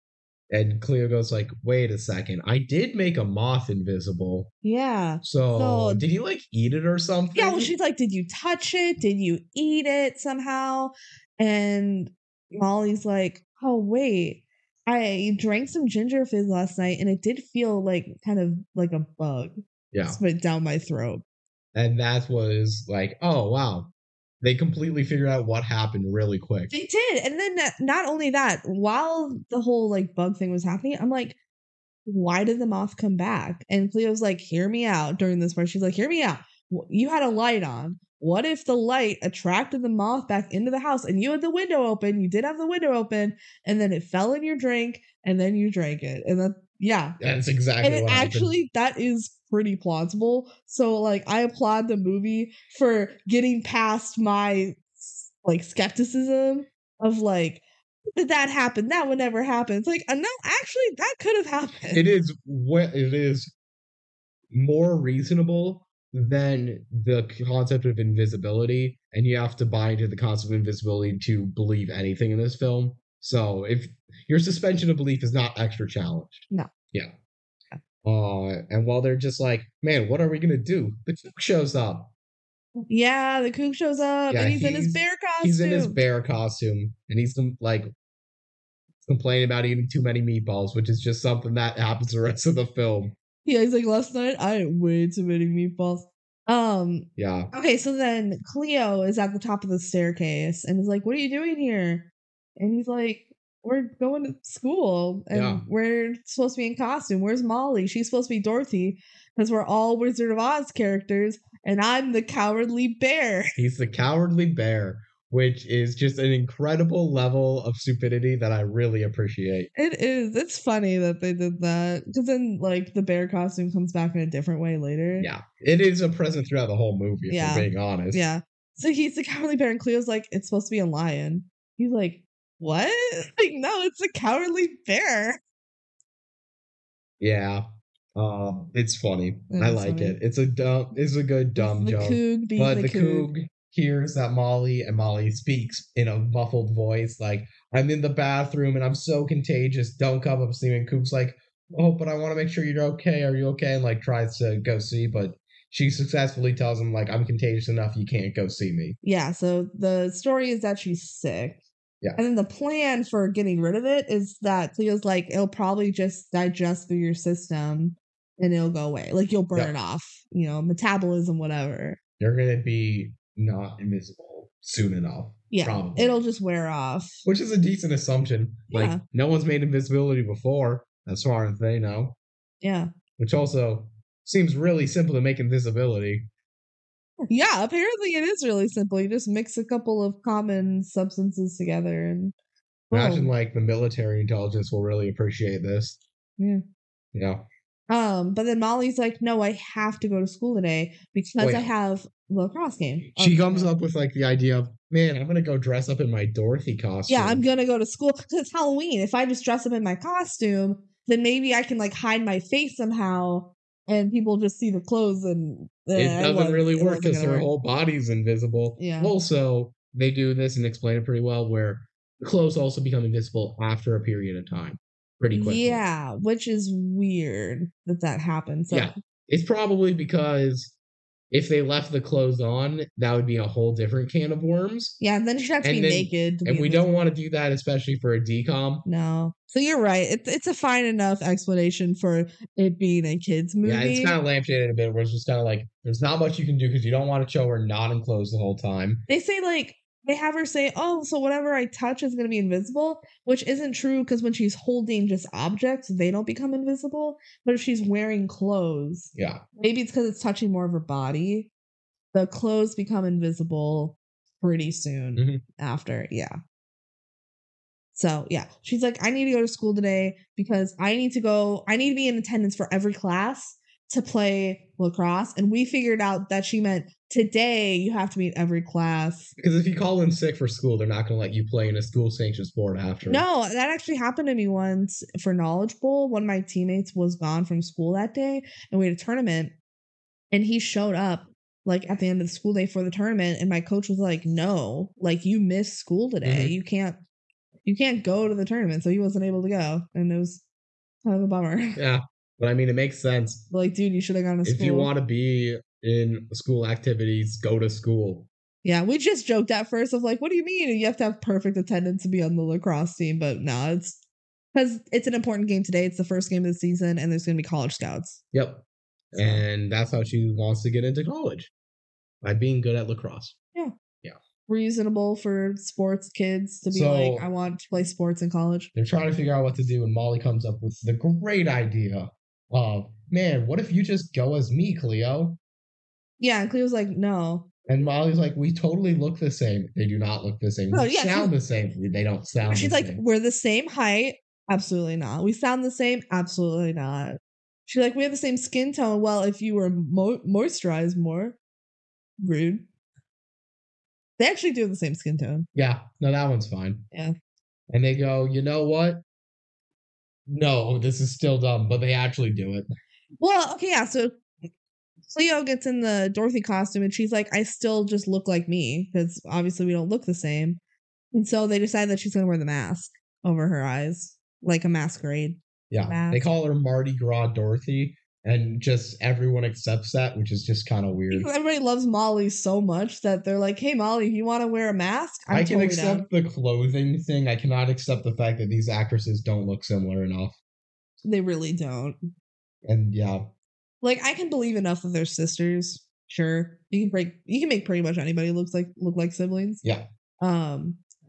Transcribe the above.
And Cleo goes like, "Wait a second! I did make a moth invisible. yeah So, So- did he like eat it or something? yeah well she's like did you touch it did you eat it somehow and molly's like oh wait i drank some ginger fizz last night and it did feel like kind of like a bug yeah. spit down my throat And that was like, oh wow, they completely figured out what happened really quick. They did. And then that- not only that, while the whole like bug thing was happening, I'm like, why did the moth come back? And Cleo's like, hear me out during this part. She's like, hear me out. Wh- You had a light on. What if the light attracted the moth back into the house and you had the window open? You did have the window open and then it fell in your drink and then you drank it. And that, yeah. That's exactly And it what happened. actually, that is pretty plausible. So, like, I applaud the movie for getting past my like skepticism of like did that happen? That would never happen. It's like uh, no, actually, that could have happened. It is what it is more reasonable than the concept of invisibility, and you have to buy into the concept of invisibility to believe anything in this film. So if your suspension of belief is not extra challenged, No. yeah. Uh, and while they're just like, man, what are we gonna do? The cook shows up. Yeah, the kook shows up Yeah, and he's, in his he's- bear costume. He's in his bear costume, and he's com- like complaining about eating too many meatballs, which is just something that happens the rest of the film. yeah, he's like last night I ate way too many meatballs. Um. Yeah. Okay, so then Cleo is at the top of the staircase and is like, "What are you doing here?" And he's like, "We're going to school and Yeah. we're supposed to be in costume. Where's Molly? She's supposed to be Dorothy because we're all Wizard of Oz characters, and I'm the cowardly bear." He's the cowardly bear, which is just an incredible level of stupidity that I really appreciate. It is. It's funny that they did that because then, like, the bear costume comes back in a different way later. Yeah. It is a present throughout the whole movie, if Mm-hmm. Yeah. we're being honest. Yeah. So he's the cowardly bear, and Cleo's like, it's supposed to be a lion. He's like, what? Like, no, it's a cowardly bear. Yeah. Um, it's funny. It I is like funny. it. It's a dumb it's a good dumb the joke. Coog being but the, the coog. Coog hears that Molly and Molly speaks in a muffled voice, like, I'm in the bathroom and I'm so contagious. Don't come up see me. And Coog's like, Oh, but I want to make sure you're okay. Are you okay? And like tries to go see, but she successfully tells him, like, I'm contagious enough, you can't go see me. Yeah. So the story is that she's sick. Yeah. And then the plan for getting rid of it is that Cleo's like, it'll probably just digest through your system and it'll go away. Like, you'll burn Yeah. it off, you know, metabolism, whatever. You're gonna be not invisible soon enough. Yeah. Probably. It'll just wear off. which is a decent assumption. Like Yeah. no one's made invisibility before, as far as they know. Yeah. Which also seems really simple to make invisibility. Yeah, apparently it is really simple. You just mix a couple of common substances together and Imagine boom. like the military intelligence will really appreciate this. Yeah. Yeah. um but then Molly's like, "No, I have to go to school today because Wait. I have lacrosse game." Oh, She Oh, comes yeah. up with like the idea of, man, I'm gonna go dress up in my Dorothy costume. Yeah, I'm going to go to school cuz it's Halloween. If I just dress up in my costume, then maybe I can like hide my face somehow and people just see the clothes and it eh, doesn't wasn't- really it work wasn't because gonna her work. whole body's invisible. Yeah. Also, they do this and explain it pretty well where the clothes also become invisible after a period of time pretty quickly. Yeah, which is weird that that happened. So Yeah. It's probably because if they left the clothes on, that would be a whole different can of worms. yeah, and then she'd have to And be then- naked. To And be we invisible. don't want to do that, especially for a decom. No. So you're right. It's it's a fine enough explanation for it being a kids movie. Yeah, it's kind of lampshaded a bit where it's just kind of like there's not much you can do because you don't want to show her not in clothes the whole time. they say like they have her say, "Oh, so whatever I touch is going to be invisible," which isn't true because when she's holding just objects, they don't become invisible. But if she's wearing clothes, Yeah. maybe it's because it's touching more of her body. The clothes become invisible pretty soon Mhm. after. Yeah. So yeah, she's like, I need to go to school today because I need to go. I need to be in attendance for every class to play lacrosse. And we figured out that she meant today you have to be in every class. Because if you call in sick for school, they're not going to let you play in a school sanctioned sport after. No, that actually happened to me once for Knowledge Bowl. One of my teammates was gone from school that day, and we had a tournament, and he showed up like at the end of the school day for the tournament, and my coach was like, "No, like you missed school today. Mhm. You can't, you can't go to the tournament." So he wasn't able to go, and it was kind of a bummer. Yeah. But I mean, it makes sense. like, dude, you should have gone to If school. you want to be in school activities, go to school. yeah, we just joked at first of like, "What do you mean you have to have perfect attendance to be on the lacrosse team?" But no, it's. Because it's an important game today. It's the first game of the season, and there's going to be college scouts. Yep. So- And that's how she wants to get into college by being good at lacrosse. reasonable for sports kids to be So- like, I want to play sports in college. They're trying to figure out what to do, and Molly comes up with the great idea of, man, what if you just go as me, Cleo? Yeah, and Cleo's like, no. And Molly's like, we totally look the same. They do not look the same. No, we yeah, sound the same. They don't sound She's the like, same. we're the same height. Absolutely not. We sound the same. Absolutely not. She's like, we have the same skin tone. Well, if you were mo- moisturized more, rude. They actually do have the same skin tone. Yeah, no, that one's fine. Yeah. And they go, you know what? No, this is still dumb, but they actually do it. Well, okay, yeah. So Cleo gets in the Dorothy costume and she's like, I still just look like me because obviously we don't look the same. And so they decide that she's going to wear the mask over her eyes, like a masquerade. Yeah. They Mask. call her Mardi Gras Dorothy, and just everyone accepts that, which is just kind of weird. Because everybody loves Molly so much that they're like, hey, Molly, you want to wear a mask? i can totally down." accept the clothing thing. I cannot accept the fact that these actresses don't look similar enough. They really don't. And yeah, Like, I can believe enough that they're sisters. Sure. You can break, you can make pretty much anybody looks like, look like siblings. yeah, Um,